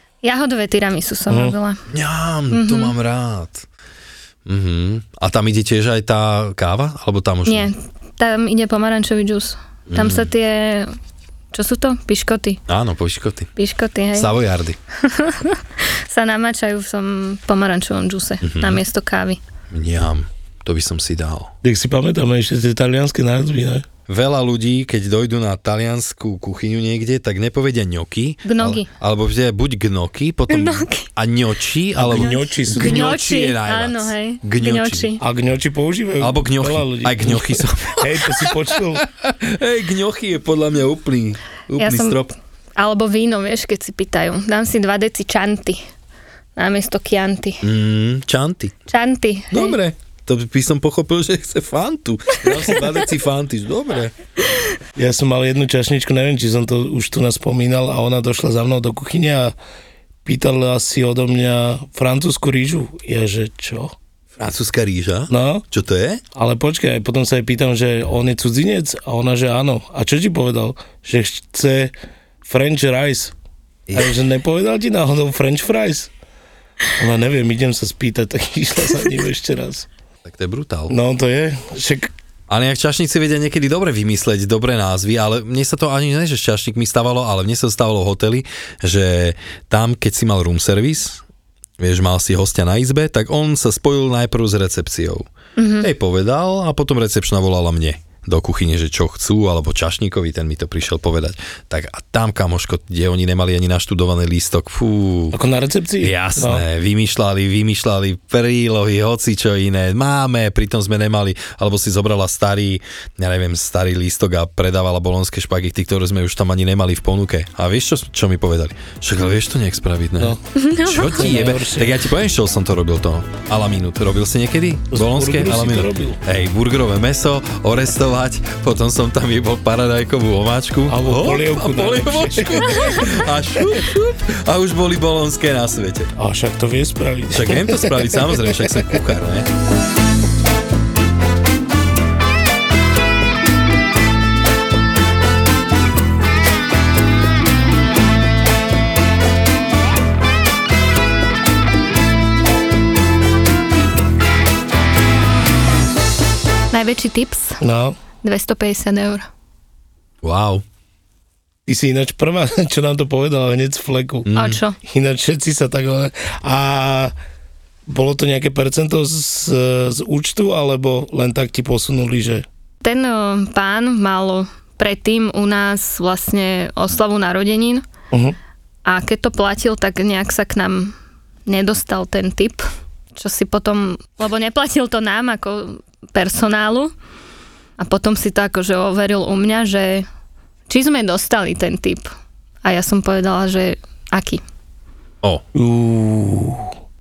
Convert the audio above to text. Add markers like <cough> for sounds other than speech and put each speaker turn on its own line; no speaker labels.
Jahodové tiramisu som robila.
Ňam, to mám rád. Mhm. A tam ide tiež aj tá káva? Alebo tam už...
Nie, tam ide pomarančový džus. Tam sa tie, čo sú to? Piškoty.
Áno, poškoty.
Piškoty, hej. Sa,
Savojardy.
sa namačajú v tom pomarančovom džuse namiesto kávy.
Ňam, to by som si dal.
Nech si pamätáme ešte tie talianské názvy, ne?
Veľa ľudí, keď dojdú na taliansku kuchyňu niekde, tak nepovedia ňoky.
Gnoky.
Ale, alebo vždy buď gnoky, potom
Gnoky.
a ňoči, alebo
Gňoči sú...
Gňoči je najviac.
áno, hej.
Gňoči.
A gňoči používajú?
Alebo gňochy.
Veľa ľudí.
Aj gňochy sú.
<laughs> Hej, to si počul.
Hej, gňochy je podľa mňa úplný, úplný
Ja som-
strop.
Alebo víno, vieš, keď si pýtajú. Dám si 2 deci čanty namiesto kianty.
Mm, čanty.
Čanty. hej.
Dobre. To by som pochopil, že chce fantu. Dám si dva deci fanty. Dobre.
Ja som mal jednu čašničku, neviem, či som to už tu nás spomínal, a ona došla za mnou do kuchyne a pýtala si odo mňa francúzsku rýžu. Ja, že čo?
Francúzska ríža.
No,
Čo to je?
ale počkaj, potom sa jej pýtam, že on je cudzinec a ona, že áno. A čo ti povedal? Že chce French rice. A ja, že nepovedal ti náhodou French fries? Ona neviem, idem sa spýtať, tak išla za ním ešte raz.
Tak to je brutál.
No to je, však
Ale nejak čašníci vedia niekedy dobre vymysleť dobré názvy, ale mne sa to ani ne, že s čašníkmi stávalo, ale mne sa stávalo v hoteli, že tam, keď si mal room service, vieš, mal si hostia na izbe, tak on sa spojil najprv s recepciou. Mm-hmm. Tej povedal a potom recepčná volala mne do kuchyne, že čo chcú, alebo čašníkovi, ten mi to prišiel povedať. Tak a tam, kamoško, kde oni nemali ani naštudovaný lístok, fú.
ako na recepcii.
Jasné, no. vymýšľali, vymýšľali prílohy, hoci čo iné. Máme, pritom sme nemali. Alebo si zobrala starý, ja neviem, starý lístok a predávala bolonské špagety, ktoré sme už tam ani nemali v ponuke. A vieš, čo, čo mi povedali? Však ale vieš to nejak spraviť, ne? No.
<laughs> No.
<laughs> Čo ti jebe? Tak ja ti poviem, čo som to robil to. Alaminut. Robil si niekedy?
Z
Bolonské?
burgeru si to robil.
Hej, burgerové meso, orestovať, potom som tam jebol paradajkovú omáčku.
Alebo
Hop,
polievku
A polievočku. A šup, šup. A už boli bolonské na svete.
A však to vie spraviť.
Však
<laughs>
viem to spraviť, samozrejme, však som kuchár, ne?
Najväčší tips,
No,
250 eur.
Wow.
ty si ináč prvá, <laughs> čo nám to povedala hneď z
Mhm.
fleku.
A čo?
Ináč všetci sa tak... A bolo to nejaké percento z, z účtu, alebo len tak ti posunuli, že...
Ten o, e, pán mal predtým u nás vlastne oslavu narodenín
Uh-huh.
a keď to platil, tak nejak sa k nám nedostal ten typ, čo si potom, lebo neplatil to nám ako personálu a potom si to akože overil u mňa, že či sme dostali ten typ. A ja som povedala, že aký.
O,